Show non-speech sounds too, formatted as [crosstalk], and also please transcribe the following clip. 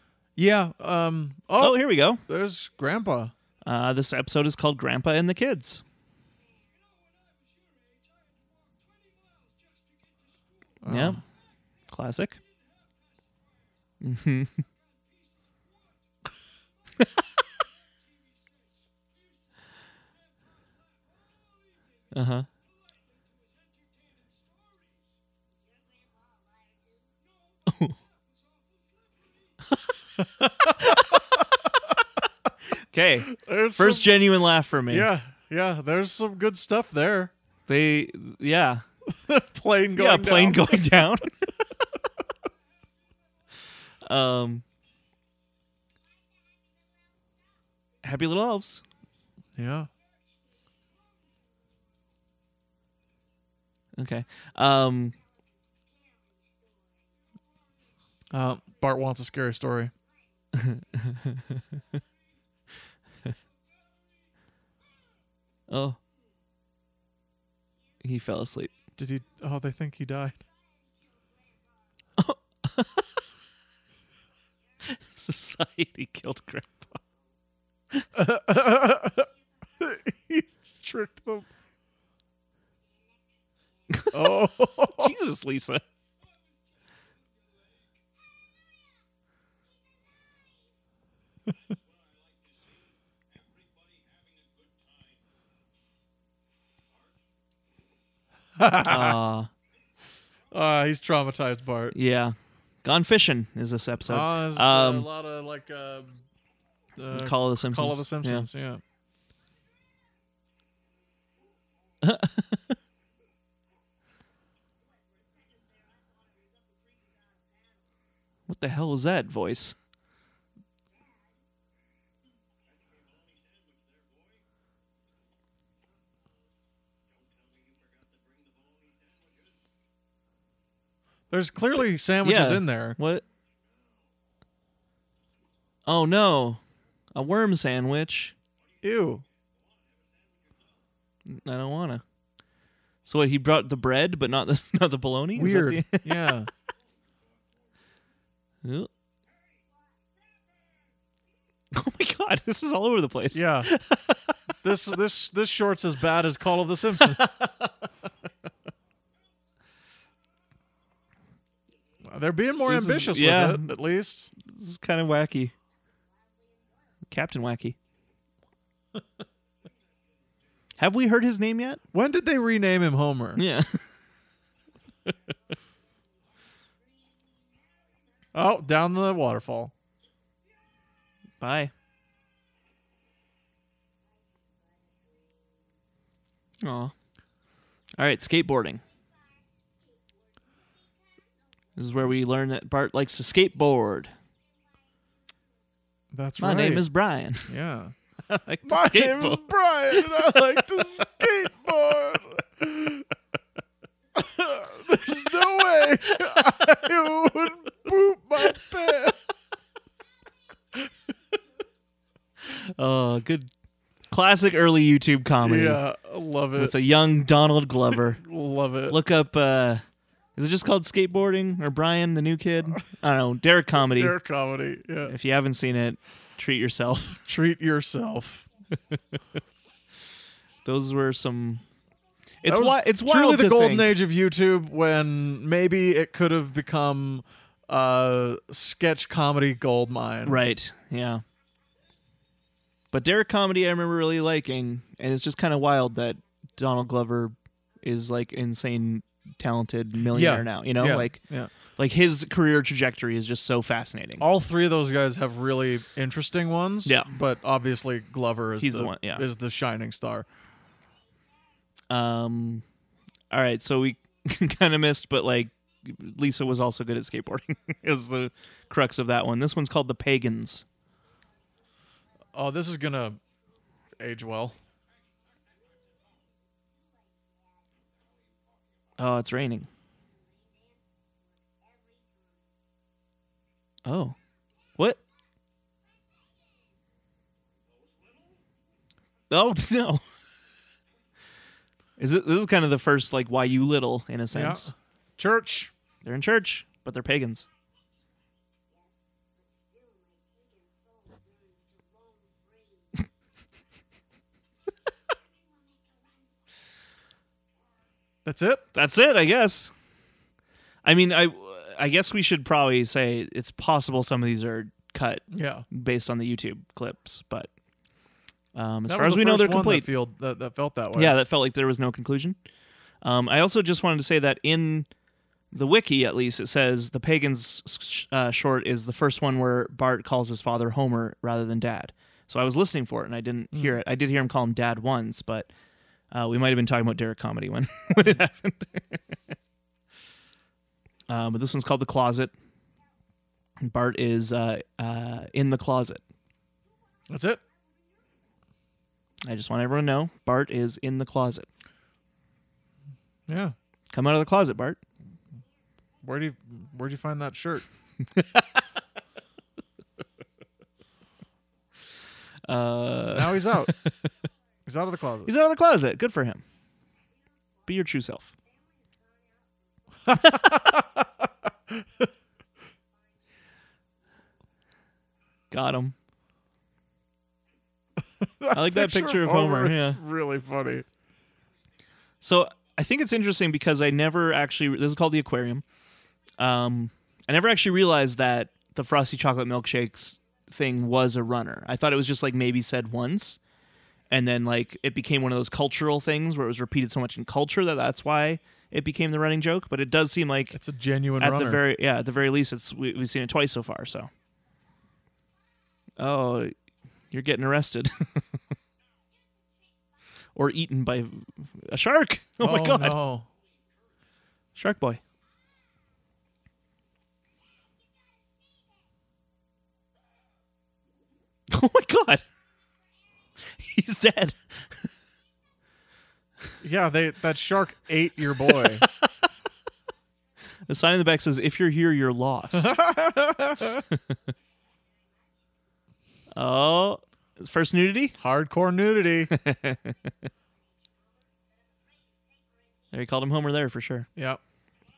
Yeah. Um. Oh, Oh, here we go. there's Grandpa. Uh, this episode is called Grandpa and the Kids. Yeah. Classic. uh huh. Okay. There's First some- genuine laugh for me. yeah, yeah. There's some good stuff there. They yeah. plane going. yeah, plane down. going [laughs] down. um Happy Little Elves. Yeah. Okay. Um Uh, Bart wants a scary story. oh. He fell asleep. [laughs] Did he? Oh, they think he died. Society killed grandpa. He's tricked them. [laughs] oh, [laughs] Jesus, Lisa. uh, uh, he's traumatized, Bart. yeah. Gone fishing is this episode. Ah, there's, uh, a um, lot of like uh, uh, Call of the Simpsons. Call of the Yeah. Simpsons. Yeah. What the hell is that voice? There's clearly sandwiches Yeah. in there. What? Oh no, a worm sandwich. Ew. I don't wanna. So what? He brought the bread, but not the [laughs] not the bologna. Is that Weird. yeah. the- [laughs] oh my god, this is all over the place. Yeah. [laughs] this this this short's as bad as Call of [laughs] the Simpsons. They're being more This is- ambitious yeah. with it, at least. this is kind of wacky. Captain [laughs] Wacky. Have we heard his name yet? When did they rename him Homer? [laughs] Yeah. Oh, down the waterfall. Bye. Aw. All right, skateboarding. This is where we learn that Bart likes to skateboard. That's My right. name is [laughs] Brian. yeah. I like to My name is skateboard. Brian. And I like to skateboard. There's no way I would poop my pants. Oh, good classic early YouTube comedy Yeah, I love it. with a young Donald Glover. love it. Look up uh is it just called skateboarding or Brian the new kid? I don't know. Derek comedy. Dare comedy. Yeah. If you haven't seen it, treat yourself. Treat yourself. those were some. It's That was wi- it's truly wild the to golden think. age of YouTube when maybe it could have become a sketch comedy gold mine. right? Yeah. But Derek comedy, I remember really liking, and it's just kind of wild that Donald Glover is like insane, talented millionaire Yeah. now. You know, yeah. like yeah. like his career trajectory is just so fascinating. All three of those guys have really interesting ones. Yeah. But obviously Glover is He's the one, yeah. is the shining star. Um, all right, so we [laughs] kind of missed, but like Lisa was [laughs] also good at skateboarding. is the crux of that one. This one's called the Pagans. Oh, this is gonna age well. Oh, it's raining. Oh. What? Oh [laughs] no. Is it this is kind of the first like why you little in a sense. Church. They're in church, but they're pagans. That's it. That's it, I guess. I mean, I I guess we should probably say it's possible some of these are cut Yeah. based on the YouTube clips, but um, as That far was as the we know, first they're one complete. That, field, that, that felt that way. yeah, that felt like there was no conclusion. Um, I also just wanted to say that in the wiki, at least, it says the pagans sh- uh, short is the first one where Bart calls his father Homer rather than Dad. So I was listening for it and I didn't hear it. I did hear him call him Dad once, but uh, we might have been talking about Derek comedy when [laughs] when it happened. uh, but this one's called the closet. Bart is uh, uh, in the closet. That's it. I just want everyone to know Bart is in the closet. Yeah. Come out of the closet, Bart. Where do you where'd you find that shirt? Uh, Now he's [laughs] out. he's out of the closet. He's out of the closet. Good for him. Be your true self. [laughs] Got [laughs] him. I like that picture of Homer, is yeah. really funny. So I think it's interesting because I never actually this is called the aquarium. Um, I never actually realized that the frosty chocolate milkshakes thing was a runner. I thought it was just like maybe said once, and then like it became one of those cultural things where it was repeated so much in culture that that's why it became the running joke. But it does seem like It's a genuine at runner. the very [laughs] yeah at the very least it's we, we've seen it twice so far. So oh, you're getting arrested. [laughs] Or eaten by a shark. [laughs] Oh, my god. no. Shark Boy. [laughs] Oh my god. [laughs] He's dead. Yeah, they that shark ate your boy. [laughs] The sign in the back says, if you're here, you're lost. oh. First nudity. Hardcore nudity. There, he called him Homer there for sure. Yep.